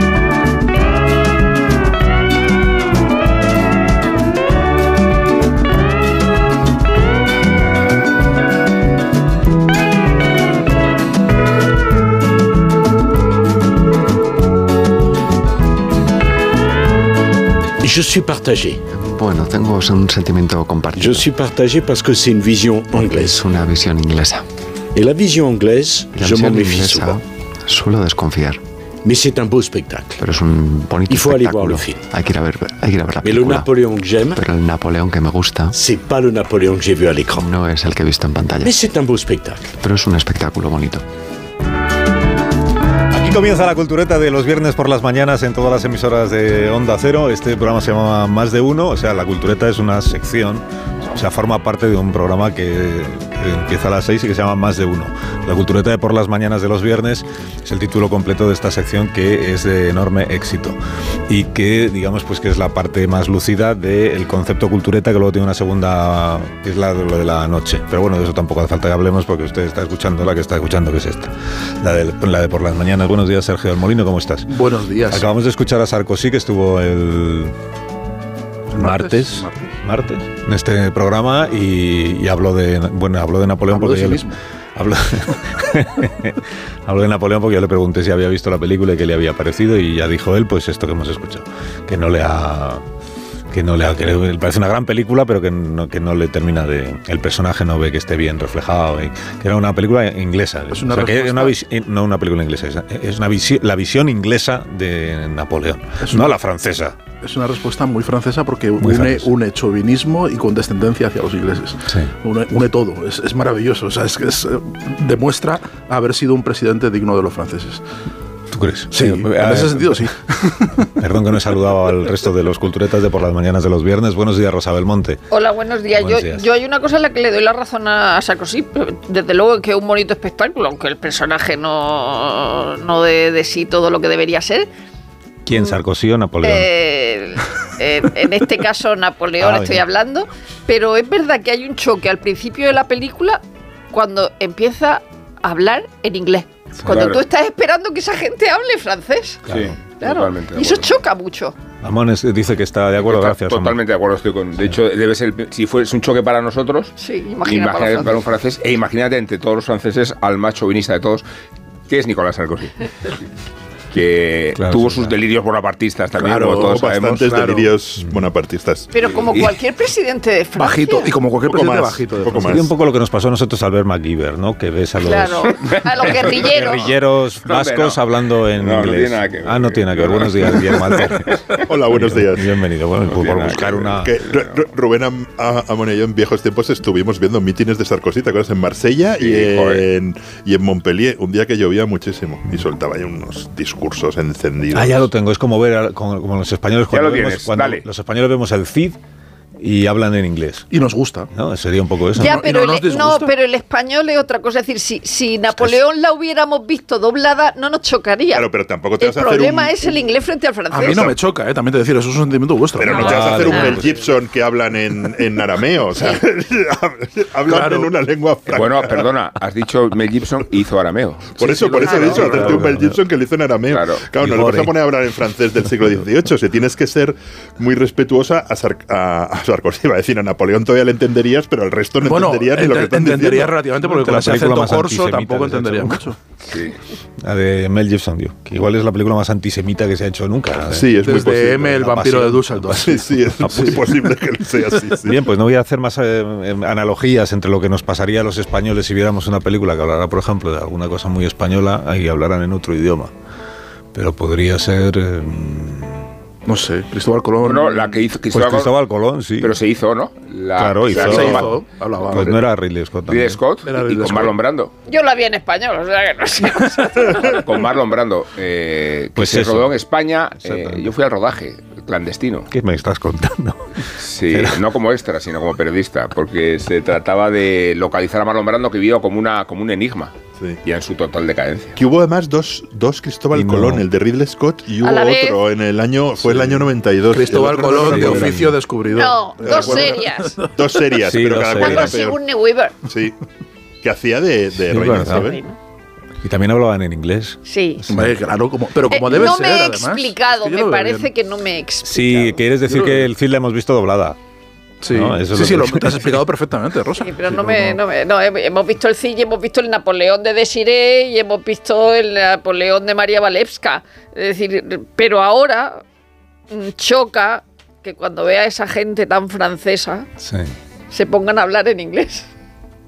Je suis partagé. Bueno, tengo un sentimiento compartido. Je suis partagé parce que c'est une vision anglaise. Es una visión inglesa. Et la vision anglaise, La je m'en visión méfie inglesa souvent. suelo desconfiar, Mais c'est un beau spectacle. pero es un bonito Y fue al igual, espectáculo. en fin. Hay que ir a ver, hay que ir a ver la Mais le película. Napoléon que j'aime, Pero el Napoleón que me gusta c'est pas le Napoléon que j'ai vu à l'écran. no es el que he visto en pantalla, Mais c'est un beau spectacle. pero es un espectáculo bonito. Aquí comienza la cultureta de los viernes por las mañanas en todas las emisoras de Onda Cero. Este programa se llama Más de Uno, o sea, la cultureta es una sección, o sea, forma parte de un programa que que empieza a las seis y que se llama Más de Uno. La cultureta de por las mañanas de los viernes es el título completo de esta sección que es de enorme éxito y que, digamos, pues que es la parte más lucida del concepto cultureta que luego tiene una segunda, que es la, lo de la noche. Pero bueno, de eso tampoco hace falta que hablemos porque usted está escuchando la que está escuchando, que es esta, la de, la de por las mañanas. Buenos días, Sergio del Molino, ¿cómo estás? Buenos días. Acabamos de escuchar a Sarkozy que estuvo el martes, martes, en este programa y, y habló de bueno habló de Napoleón Habló porque de sí yo le- mismo. habló, habló de Napoleón porque yo le pregunté si había visto la película y qué le había parecido y ya dijo él pues esto que hemos escuchado que no le ha que no le ha, que le parece una gran película pero que no, que no le termina de el personaje no ve que esté bien reflejado y- que era una película inglesa Es una o sea, que respuesta- una visi- eh, no una película inglesa es- es una visi- la visión inglesa de Napoleón Es no una- la francesa Es una respuesta muy francesa porque une, francesa. une chauvinismo y condescendencia hacia los ingleses. Sí. Une, une todo. Es, es maravilloso. O sea, es que es, eh, demuestra haber sido un presidente digno de los franceses. ¿Tú crees? Sí, Eh, en eh, ese sentido sí. Perdón que no he saludado al resto de los culturetas de por las mañanas de los viernes. Buenos días, Rosa Belmonte. Hola, buenos días. Buenos yo, días. yo hay una cosa en la que le doy la razón a, a Sarkozy. pero Desde luego que es un bonito espectáculo, aunque el personaje no, no dé de sí todo lo que debería ser. ¿Quién, Sarkozy o Napoleón? Mm. Eh, eh, en este caso, Napoleón Ah, estoy bien. hablando. Pero es verdad que hay un choque al principio de la película cuando empieza a hablar en inglés. Cuando Claro. tú estás esperando que esa gente hable francés. Claro. Claro. totalmente de y eso acuerdo. choca mucho. Ramón es- dice que está de acuerdo, Total- gracias. Ramón. Totalmente de acuerdo estoy con. De hecho, debe ser, si fue, es un choque para nosotros, Sí, imagina para los para un francés, e imagínate entre todos los franceses al más chauvinista de todos, que es Nicolás Sarkozy. que Claro, tuvo sí, sus claro. delirios bonapartistas también, Claro, como todos sabemos. bastantes claro. delirios bonapartistas. Pero como Y- cualquier presidente de Francia. Bajito. Y como cualquier Un poco presidente más, bajito. de un poco Francia. Sería un poco lo que nos pasó a nosotros al ver MacGyver, ¿no? Que ves a los Claro, a los guerrilleros. guerrilleros No, hombre, vascos no. hablando en No, no inglés. tiene nada que ver. Ah, no tiene nada que ver. No, no. Buenos días, Guillermo Alter. Hola, buenos días. Bienvenido. Bueno, No por- tiene por nada buscar que ver. una... Que Ru- Ru- Rubén Am- a- Amón y yo en viejos tiempos estuvimos viendo mítines de Sarkozy, ¿te acuerdas? En Marsella Sí, y, joder. en, y en Montpellier, un día que llovía muchísimo y soltaba ahí unos discursos encendidos. Ah, ya lo tengo. Es como ver a- como, como los españoles cuando, lo vemos, tienes, cuando dale. los españoles vemos el Cid y hablan en inglés. Y nos gusta. ¿No? Sería un poco eso. Ya, no- y no pero, nos el, e- no, disgusta. pero el español es otra cosa. Es decir, si, si Napoleón la hubiéramos visto doblada, no nos chocaría. Claro, pero tampoco te el vas a hacer problema un- es el inglés frente al francés. A mí no me choca, eh, también te decir, eso es un sentimiento vuestro. Pero no, No, te vas a hacer no, un no. Mel Gibson que hablan en, en arameo, o sea, hablan Claro. en una lengua franca. Bueno, perdona, has dicho Mel Gibson hizo arameo. Por eso, sí, por lo- eso he claro, dicho, hacerte claro, un Mel claro. Gibson que lo hizo en arameo. Claro. Claro, no Y le vas a Gore. poner a hablar en francés del siglo XVIII. Si tienes que ser muy respetuosa a, Sar a, a Sarkozy, iba a decir, a Napoleón todavía le entenderías, pero al resto no bueno, entenderías ni lo que ente- están entendería diciendo. relativamente porque Entre con la ese película acento más corso antisemita tampoco de hecho. entendería mucho. Sí. La de Mel Gibson, tío. Que igual es la película más antisemita que se ha hecho nunca. ¿eh? la de- Sí, es muy Desde posible. M, el La vampiro pasión. de Dusseldorf. Sí, sí, es muy posible que lo sea así. sí. Bien, pues no voy a hacer más eh, em, analogías entre lo que nos pasaría a los españoles si viéramos una película que hablara, por ejemplo, de alguna cosa muy española y hablaran en otro idioma. Pero podría ser. eh, No sé, Cristóbal Colón. Bueno, la que hizo Pues Cristóbal, Cristóbal Colón, sí. Pero se hizo, ¿no? La, Claro, hizo. la- Se Colón. hizo, hablaba. pues no era Ridley Scott. Ridley también. Scott Era y Ridley con Scott. Marlon Brando. Yo la vi en español, o sea que no sé. Con Marlon Brando. eh, que Pues se eso. rodó en España. eh, Exactamente. yo fui al rodaje clandestino. ¿Qué me estás contando? Sí, no como extra, sino como periodista, porque se trataba de localizar a Marlon Brando que vivió como, una, como un enigma Sí. y en su total decadencia. Que hubo además dos, dos Cristóbal Y no. Colón, el de Ridley Scott y A hubo la vez. otro en el año, fue el año 92. Cristóbal El otro no Colón, de recuerdo el oficio año. descubridor. No, ¿Te dos acuerdas? serias. Dos series, Sí, pero dos cada series. cual era Una con peor. Sigourney Weaver. Sí. Que hacía de, de es reina, verdad. ¿sabes? Y también hablaban en inglés. Sí. Hombre, claro, como, pero como Eh, debe no ser, me he además. Es explicado, que yo me lo veo parece bien. que no me he explicado. Sí, quieres decir Yo creo que el film la hemos visto doblada. Sí, No, eso es sí, lo sí, que- lo, te has explicado perfectamente, Rosa. Sí, pero Sí, no me, no me- no, he- hemos visto el Cid y hemos visto el Napoleón de Desiré y hemos visto el Napoleón de María Walewska. Es decir, pero ahora mm, choca que cuando vea a esa gente tan francesa Sí. se pongan a hablar en inglés.